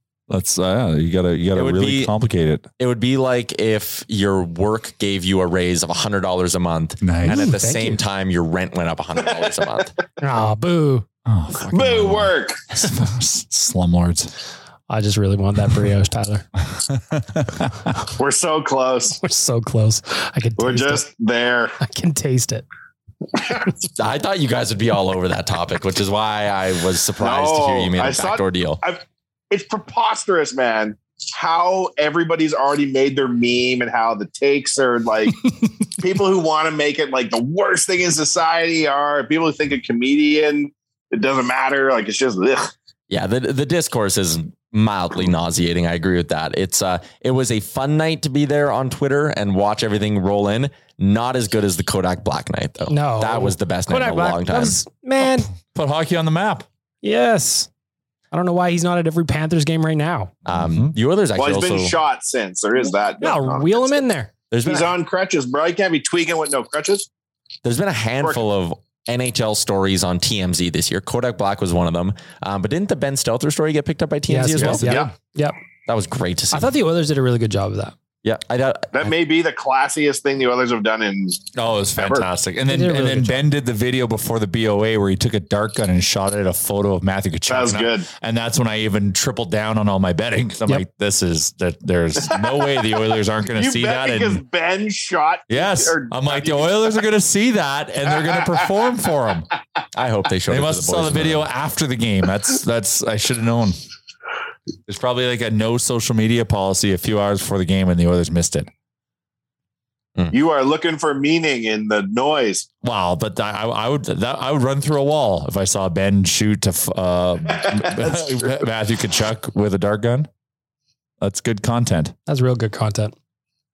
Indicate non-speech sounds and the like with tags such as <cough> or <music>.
That's uh, you gotta you It gotta would really be- complicate it. It would be like if your work gave you a raise of hundred dollars a month, Nice. and at Ooh, the thank same you. time your rent went up hundred <laughs> dollars a month. Ah, boo. Oh, fucking Boo, <laughs> hell. work. Slumlords. I just really want that brioche, <laughs> Tyler. We're so close. We're so close. I can taste We're it. just there. <laughs> I can taste it. I thought you guys would be all over that topic, which is why I was surprised to hear you made No, a I saw- backdoor deal. It's preposterous, man. How everybody's already made their meme and how the takes are <laughs> like people who want to make it like the worst thing in society are people who think a comedian it doesn't matter. Like it's just ugh. Yeah, the the discourse is mildly nauseating. I agree with that. It's uh it was a fun night to be there on Twitter and watch everything roll in. Not as good as the Kodak Black night though. No. That was the best night in a Black- long that time. was- man, Put hockey on the map. yes. I don't know why he's not at every Panthers game right now. um Mm-hmm. the Oilers Well, actually he's also been shot since. There is that. Yeah, wheel him in there. there's been He's a- on crutches, bro. You can't be tweaking with no crutches. There's been a handful of NHL stories on TMZ this year. Kodak Black was one of them. Um, but didn't the Ben Stelter story get picked up by TMZ as well? Yeah. Yeah. That was great to see. I thought the Oilers did a really good job of that. yeah, I doubt. That may be the classiest thing the others have done in Oh, it was Ever. fantastic. And They then did a really and then good Ben did the video before the BOA where he took a dart gun and shot it at a photo of Matthew Kachuk. That was And I- good. And that's when I even tripled down on all my betting. 'Cause I'm Yep. like, this is that there's no way the Oilers aren't going to <laughs> you see bet that. because And Ben shot. yes, or- I'm like the Oilers are going to see that and they're going to perform for him. I hope they showed. They it to must have the saw boys the in room. video after the game. That's that's I should have known. There's probably like a no social media policy a few hours before the game, and the Oilers missed it. Hmm. You are looking for meaning in the noise. Wow, but I, I I would that, I would run through a wall if I saw Ben shoot to <laughs> uh, <laughs> That's true. Matthew Kachuk with a dart gun. That's good content. That's real good content.